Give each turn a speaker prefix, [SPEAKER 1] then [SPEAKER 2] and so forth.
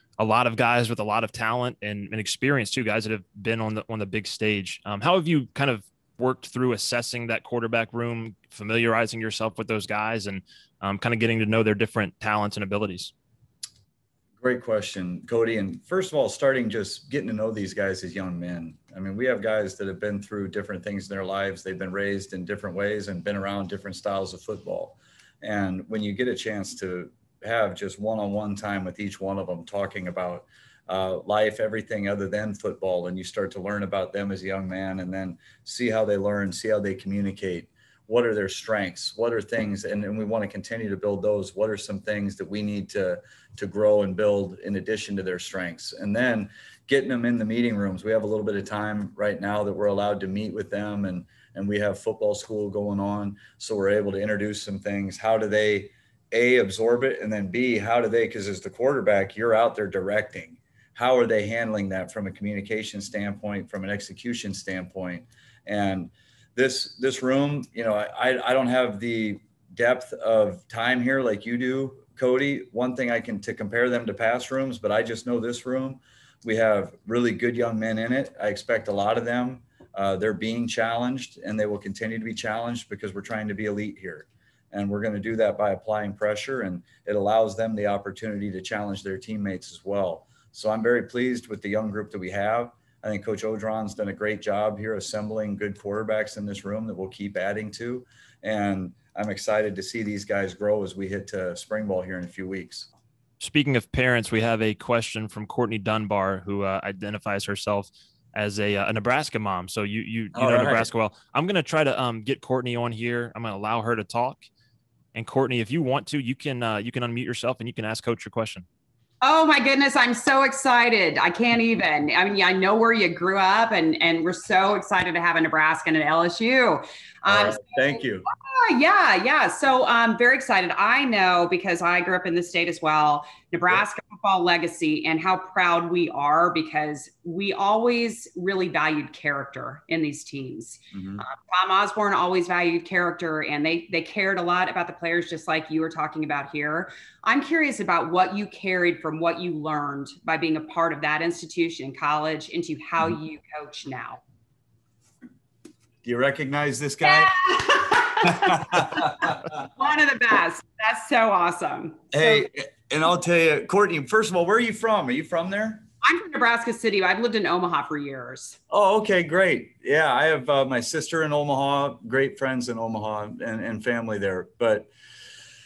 [SPEAKER 1] a lot of guys with a lot of talent and, and experience too, guys that have been on the on the big stage. Um, how have you kind of worked through assessing that quarterback room, familiarizing yourself with those guys, and um, kind of getting to know their different talents and abilities?
[SPEAKER 2] Great question, Cody. And first of all, starting just getting to know these guys as young men. I mean, we have guys that have been through different things in their lives. They've been raised in different ways and been around different styles of football. And when you get a chance to have just one on one time with each one of them talking about uh, life, everything other than football, and you start to learn about them as a young man and then see how they learn, see how they communicate. What are their strengths? What are things, and, and we want to continue to build those. What are some things that we need to to grow and build in addition to their strengths? And then getting them in the meeting rooms. We have a little bit of time right now that we're allowed to meet with them, and and we have football school going on, so we're able to introduce some things. How do they a absorb it, and then b how do they? Because as the quarterback, you're out there directing how are they handling that from a communication standpoint from an execution standpoint and this this room you know i i don't have the depth of time here like you do cody. One thing i can to compare them to past rooms but i just know this room. We have really good young men in it. I expect a lot of them. Uh, they're being challenged and they will continue to be challenged because we're trying to be elite here. And we're going to do that by applying pressure and it allows them the opportunity to challenge their teammates as well. So I'm very pleased with the young group that we have. I think Coach Orgeron's done a great job here assembling good quarterbacks in this room that we'll keep adding to. And I'm excited to see these guys grow as we hit to spring ball here in a few weeks.
[SPEAKER 1] Speaking of parents, we have a question from Courtney Dunbar, who uh, identifies herself as a, uh, a, Nebraska mom. So you you, you know right. Nebraska well. I'm gonna try to um, get Courtney on here. I'm gonna allow her to talk. And Courtney, if you want to, you can uh, you can unmute yourself and you can ask Coach your question.
[SPEAKER 3] Oh my goodness, I'm so excited. I can't even. I mean, I know where you grew up and and we're so excited to have a Nebraska and an LSU.
[SPEAKER 2] Um, right, thank you.
[SPEAKER 3] Yeah, yeah, yeah. So I'm um, very excited. I know because I grew up in the state as well, Nebraska yeah. football legacy and how proud we are because we always really valued character in these teams. Mm-hmm. Uh, Tom Osborne always valued character and they they cared a lot about the players just like you were talking about here. I'm curious about what you carried from what you learned by being a part of that institution in college into how mm-hmm. you coach now.
[SPEAKER 2] Do you recognize this guy?
[SPEAKER 3] Yeah. One of the best. That's so awesome.
[SPEAKER 2] Hey, so- and I'll tell you, Courtney, first of all, where are you from? Are you from there?
[SPEAKER 3] I'm from Nebraska City. I've lived in Omaha for years.
[SPEAKER 2] Oh, okay, great. Yeah, I have uh, my sister in Omaha, great friends in Omaha and, and family there. But